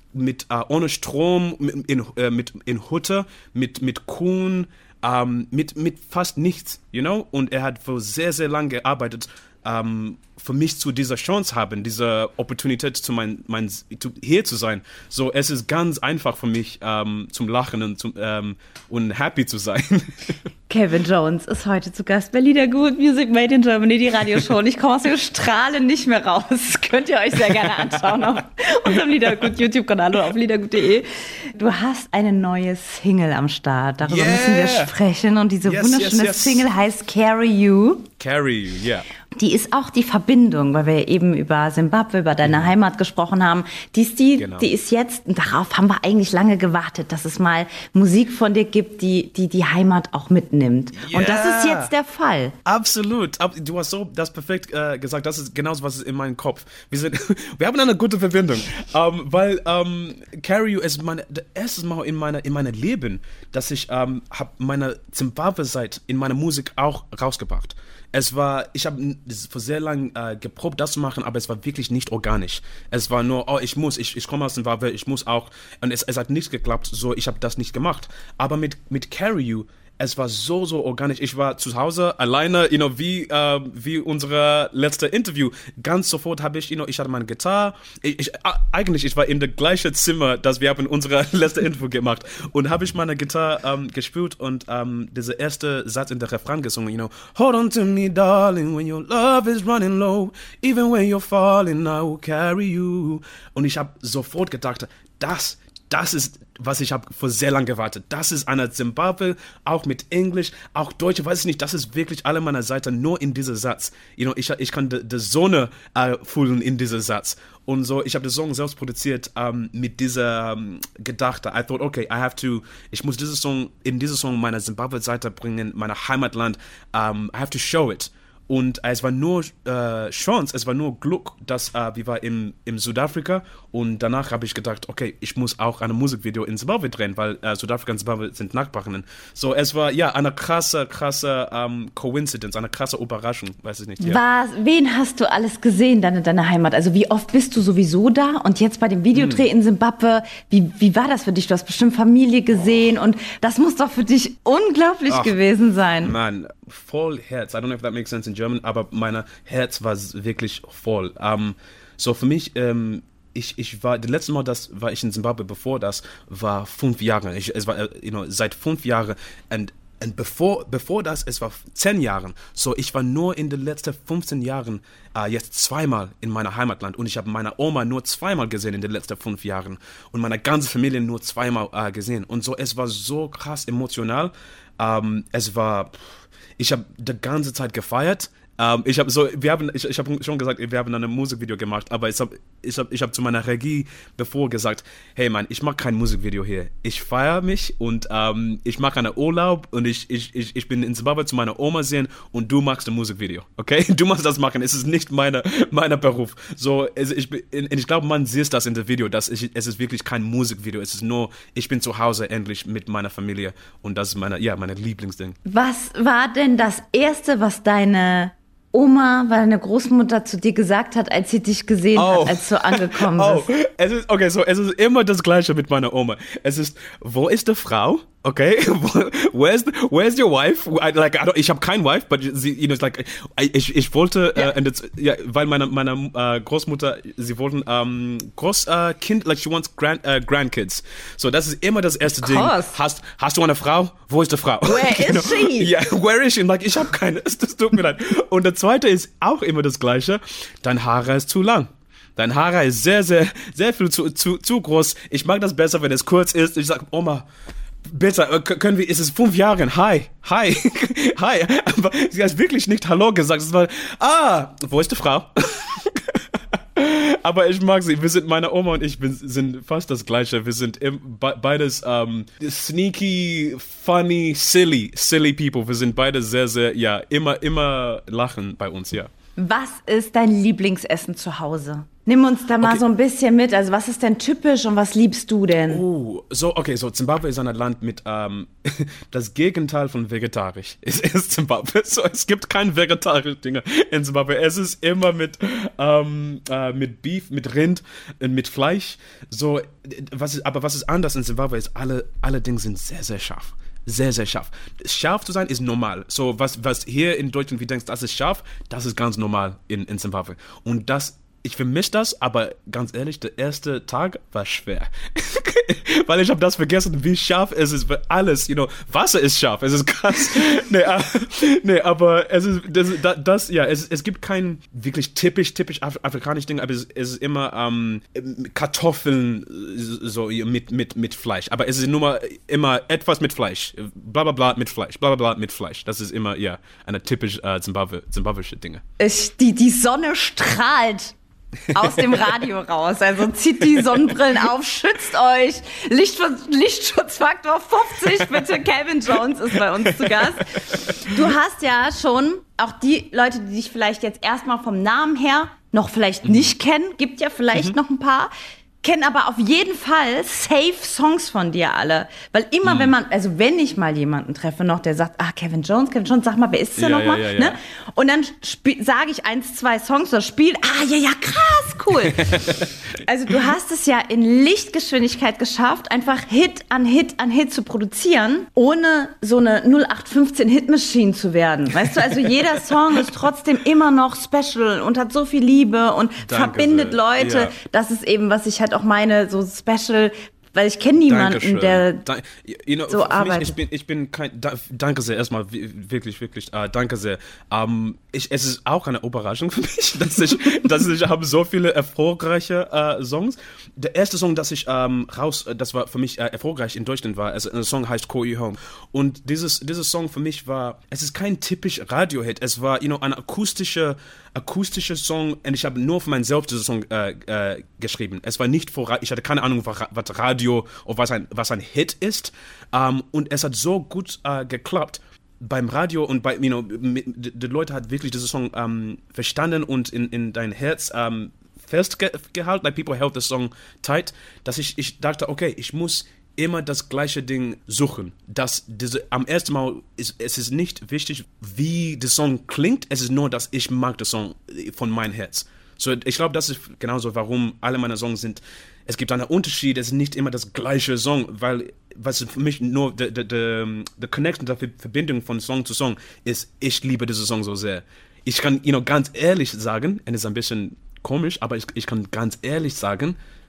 mit äh, ohne Strom, mit, in, äh, mit in Hutte, mit, mit Kuhn, ähm, mit, mit fast nichts, you know? Und er hat für sehr, sehr lange gearbeitet ähm, für mich zu dieser Chance haben, diese Opportunität zu mein, mein, zu, hier zu sein. So, es ist ganz einfach für mich ähm, zum Lachen und, zum, ähm, und happy zu sein. Kevin Jones ist heute zu Gast bei Liedergut Music Made in Germany, die Radioshow. Und ich komme aus dem Strahlen nicht mehr raus. Könnt ihr euch sehr gerne anschauen auf unserem Liedergut YouTube-Kanal oder auf liedergut.de. Du hast eine neue Single am Start. Darüber yeah. müssen wir sprechen. Und diese yes, wunderschöne yes, yes. Single heißt Carry You. Carry You, ja. Die ist auch die Verbindung, weil wir eben über Simbabwe, über deine mhm. Heimat gesprochen haben. Die ist die, genau. die ist jetzt, und darauf haben wir eigentlich lange gewartet, dass es mal Musik von dir gibt, die die, die Heimat auch mitnimmt. Yeah. Und das ist jetzt der Fall. Absolut. Du hast so das perfekt äh, gesagt. Das ist genau was ist in meinem Kopf. Wir, sind, wir haben eine gute Verbindung. Um, ähm, weil ähm, Carry You ist meine, das erste Mal in meinem in meine Leben, dass ich ähm, habe meine Zimbabwe-Zeit in meiner Musik auch rausgebracht es war, ich habe vor sehr lang äh, geprobt, das zu machen, aber es war wirklich nicht organisch. Es war nur, oh, ich muss, ich, ich komme aus dem Zimbabwe, ich muss auch, und es, es hat nichts geklappt, so, ich habe das nicht gemacht. Aber mit, mit Carry You, es war so, so organisch. Ich war zu Hause alleine, you know, wie, äh, wie unsere letzte Interview. Ganz sofort habe ich, you know, ich hatte meine Gitarre. Ich, ich, eigentlich, ich war in dem gleichen Zimmer, das wir haben unsere letzte Interview gemacht. Und habe ich meine Gitarre ähm, gespielt und ähm, dieser erste Satz in der Refrain gesungen, you know, Hold on to me, darling, when your love is running low. Even when you're falling, I will carry you. Und ich habe sofort gedacht, das das ist, was ich habe vor sehr lang gewartet. Das ist einer Zimbabwe, auch mit Englisch, auch Deutsch, weiß ich nicht, das ist wirklich alle meiner Seite nur in diesem Satz. You know, ich, ich kann die Sonne äh, fühlen in diesem Satz. Und so, ich habe den Song selbst produziert ähm, mit dieser ähm, Gedachte. I thought, okay, I have to, ich muss diesen Song, in diesem Song meiner Zimbabwe-Seite bringen, meiner Heimatland. Um, I have to show it. Und es war nur äh, Chance, es war nur Glück, dass äh, wir waren im, im Südafrika und danach habe ich gedacht, okay, ich muss auch ein Musikvideo in Zimbabwe drehen, weil äh, Südafrika und Zimbabwe sind Nachbarn. So, es war ja eine krasse, krasse ähm, Coincidence, eine krasse Überraschung, weiß ich nicht. Ja. Was, wen hast du alles gesehen dann in deiner Heimat? Also wie oft bist du sowieso da und jetzt bei dem Videodreh hm. in Zimbabwe, wie, wie war das für dich? Du hast bestimmt Familie gesehen und das muss doch für dich unglaublich Ach, gewesen sein. Mann, voll Herz. I don't know if that makes sense in German, aber mein Herz war wirklich voll. Um, ähm, so für mich, um, ähm, ich, ich war, das letzte Mal, das war ich in Zimbabwe, bevor das war fünf Jahre. Ich, es war, äh, you know, seit fünf Jahren. Und, und bevor, bevor das, es war zehn Jahre. So, ich war nur in den letzten 15 Jahren äh, jetzt zweimal in meiner Heimatland. Und ich habe meine Oma nur zweimal gesehen in den letzten fünf Jahren. Und meine ganze Familie nur zweimal äh, gesehen. Und so, es war so krass emotional. Ähm, es war. Pff, ich habe die ganze Zeit gefeiert. Ähm, ich habe so, wir haben, ich, ich habe schon gesagt, wir haben ein Musikvideo gemacht, aber ich habe, ich habe, ich habe zu meiner Regie bevor gesagt, hey Mann, ich mache kein Musikvideo hier. Ich feiere mich und ähm, ich mache einen Urlaub und ich, ich, ich, ich bin in Zimbabwe zu meiner Oma sehen und du machst ein Musikvideo, okay? Du machst das machen. Es ist nicht meine, meiner Beruf. So, also ich, ich glaube, man sieht das in dem Video, dass ich, es ist wirklich kein Musikvideo. Es ist nur, ich bin zu Hause endlich mit meiner Familie und das ist meine, ja, meine Lieblingsding. Was war denn das erste, was deine Oma, weil eine Großmutter zu dir gesagt hat, als sie dich gesehen oh. hat, als du angekommen bist. Oh. Es ist, okay, so, es ist immer das Gleiche mit meiner Oma. Es ist, wo ist die Frau? Okay, where's the, where's your wife? I, like I don't, ich habe kein Wife, but sie, you know, it's like ich, ich wollte, yeah. äh, jetzt, ja, weil meine meine äh, Großmutter, sie wollten ähm, Großkind, äh, like she wants grand grandkids. So das ist immer das erste Ding. Hast hast du eine Frau? Wo ist die Frau? Where is she? Ja, yeah, where is she? like ich habe keine. Das tut mir leid. Und der zweite ist auch immer das gleiche. Dein Haare ist zu lang. Dein Haare ist sehr, sehr, sehr viel zu, zu, zu groß. Ich mag das besser, wenn es kurz ist. Ich sag, Oma, Bitte, äh, können wir, ist es fünf Jahre? Hi, hi, hi. Aber sie hat wirklich nicht Hallo gesagt. Es war, ah, wo ist die Frau? aber ich mag sie. Wir sind, meine Oma und ich bin, sind fast das Gleiche. Wir sind im, be, beides um, sneaky, funny, silly, silly people. Wir sind beide sehr, sehr, ja, immer, immer lachen bei uns, ja. Was ist dein Lieblingsessen zu Hause? Nimm uns da mal Okay. so ein bisschen mit. Also was ist denn typisch und was liebst du denn? Oh, so, okay, so Zimbabwe ist ein Land mit ähm, das Gegenteil von vegetarisch. Es ist Zimbabwe. So, es gibt kein vegetarische Dinge in Zimbabwe. Es ist immer mit, ähm, äh, mit Beef, mit Rind, mit Fleisch. So, was ist, aber was ist anders in Zimbabwe ist, alle, alle Dinge sind sehr, sehr scharf. Sehr, sehr scharf. Scharf zu sein ist normal. So, was, was hier in Deutschland, wie denkst, das ist scharf, das ist ganz normal in, in Zimbabwe. Und das ich vermisse das, aber ganz ehrlich, der erste Tag war schwer. Weil ich habe das vergessen, wie scharf es ist. Alles, you know, Wasser ist scharf, es ist krass. nee, äh, nee, aber es ist, das, das, ja, es, es gibt kein wirklich typisch, typisch af afrikanisches Ding, aber es, es ist immer ähm, Kartoffeln so mit, mit, mit Fleisch. Aber es ist nur mal immer etwas mit Fleisch. Bla bla bla mit Fleisch, bla bla bla mit Fleisch. Das ist immer, ja, eine typisch äh, Zimbabwe, zimbabwische Dinge. Ich, die, die Sonne strahlt aus dem Radio raus. Also zieht die Sonnenbrillen auf, schützt euch. Licht, Lichtschutzfaktor 50, bitte. Calvin Jones ist bei uns zu Gast. Du hast ja schon auch die Leute, die dich vielleicht jetzt erstmal vom Namen her noch vielleicht nicht kennen, gibt ja vielleicht noch ein paar. Kennen aber auf jeden Fall safe Songs von dir alle. Weil immer, wenn man, also wenn ich mal jemanden treffe noch, der sagt, ah, Kevin Jones, Kevin Jones, sag mal, wer ist der Ja, nochmal? ja, ja. Ne? Und dann sage ich eins, zwei Songs oder spiel, ah, ja, ja, krass, cool. also du hast es ja in Lichtgeschwindigkeit geschafft, einfach Hit an Hit an Hit zu produzieren, ohne so eine 0815 Hitmaschine zu werden. Weißt du, also jeder Song ist trotzdem immer noch special und hat so viel Liebe und Danke verbindet sehr. Leute. Das ist eben, was ich auch meine, so special, weil ich kenne niemanden, Dankeschön. der Da, you know, so mich, arbeitet. ich bin, ich bin kein, da, danke sehr, erstmal, wi- wirklich, wirklich, äh, danke sehr. Ähm, ich, es ist auch eine Überraschung für mich, dass ich, dass ich habe so viele erfolgreiche äh, Songs. Der erste Song, dass ich ähm, raus, äh, das war für mich äh, erfolgreich in Deutschland war, also der Song heißt Call You Home. Und dieses, dieses Song für mich war, es ist kein typisch Radio-Hit, es war, you know, ein akustischer, akustischer Song und ich habe nur für meinen selbst diesen Song geschrieben. Es war nicht vor, ich hatte keine Ahnung, was, was Radio oder was ein, was ein Hit ist. Ähm, und es hat so gut äh, geklappt beim Radio und bei, you know, die, Leute hat wirklich diesen Song ähm, verstanden und in, in dein Herz ähm, festgehalten. Like people held the song tight, dass ich, ich dachte, okay, ich muss immer das gleiche Ding suchen. Dass diese, am ersten Mal ist es ist nicht wichtig, wie der Song klingt, es ist nur, dass ich mag den Song von meinem Herz. So, ich glaube, das ist genauso, warum alle meine Songs sind. Es gibt einen Unterschied, es ist nicht immer das gleiche Song, weil was für mich nur die, die, die, die Connection, die Verbindung von Song zu Song ist, ich liebe diesen Song so sehr. Ich kann, you know, ganz ehrlich sagen, und es ist ein bisschen komisch, aber ich, ich kann ganz ehrlich sagen,